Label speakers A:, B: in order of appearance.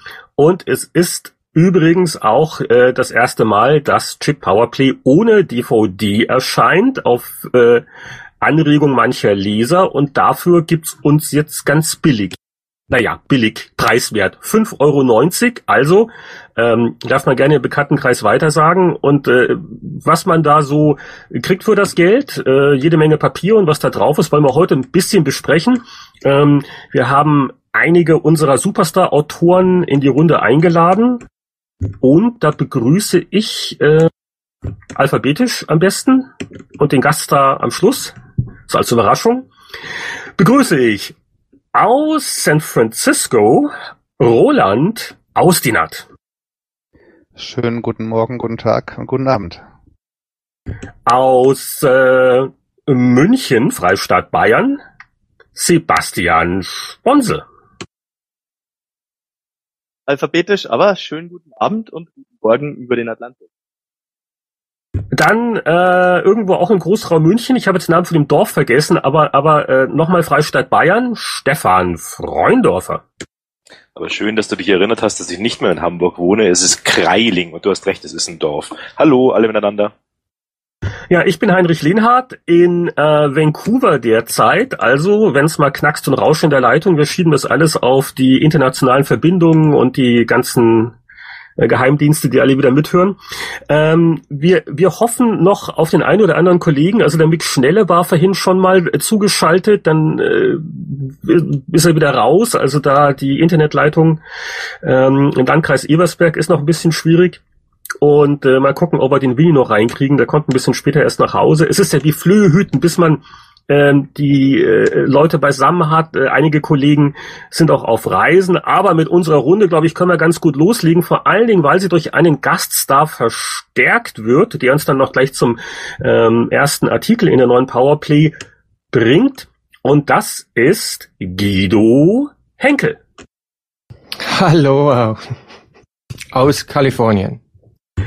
A: und es ist Übrigens auch äh, das erste Mal, dass Chip Powerplay ohne DVD erscheint auf äh, Anregung mancher Leser und dafür gibt's uns jetzt ganz billig. Naja, billig, preiswert. 5,90 Euro. Also ähm, darf man gerne im Bekanntenkreis weitersagen. Und äh, was man da so kriegt für das Geld, äh, jede Menge Papier und was da drauf ist, wollen wir heute ein bisschen besprechen. Ähm, wir haben einige unserer Superstar-Autoren in die Runde eingeladen. Und da begrüße ich äh, alphabetisch am besten und den Gast da am Schluss, so als Überraschung, begrüße ich aus San Francisco Roland Austinat.
B: Schönen guten Morgen, guten Tag und guten Abend.
A: Aus äh, München, Freistaat Bayern, Sebastian Sponsel
C: alphabetisch, aber schönen guten Abend und guten Morgen über den Atlantik.
A: Dann äh, irgendwo auch im Großraum München, ich habe jetzt den Namen von dem Dorf vergessen, aber, aber äh, nochmal Freistaat Bayern, Stefan Freundorfer.
D: Aber schön, dass du dich erinnert hast, dass ich nicht mehr in Hamburg wohne. Es ist Kreiling und du hast recht, es ist ein Dorf. Hallo, alle miteinander.
A: Ja, ich bin Heinrich Lehnhardt in äh, Vancouver derzeit. Also, wenn es mal knackst und rauscht in der Leitung, wir schieben das alles auf die internationalen Verbindungen und die ganzen äh, Geheimdienste, die alle wieder mithören. Ähm, wir, wir hoffen noch auf den einen oder anderen Kollegen. Also der Mick Schnelle war vorhin schon mal äh, zugeschaltet, dann äh, ist er wieder raus. Also da die Internetleitung ähm, im Landkreis Ebersberg ist noch ein bisschen schwierig. Und äh, mal gucken, ob wir den Willi noch reinkriegen. Der kommt ein bisschen später erst nach Hause. Es ist ja wie Flöhe hüten, bis man ähm, die äh, Leute beisammen hat. Äh, einige Kollegen sind auch auf Reisen, aber mit unserer Runde, glaube ich, können wir ganz gut loslegen. Vor allen Dingen, weil sie durch einen Gaststar verstärkt wird, der uns dann noch gleich zum ähm, ersten Artikel in der neuen Powerplay bringt. Und das ist Guido Henkel.
E: Hallo aus Kalifornien.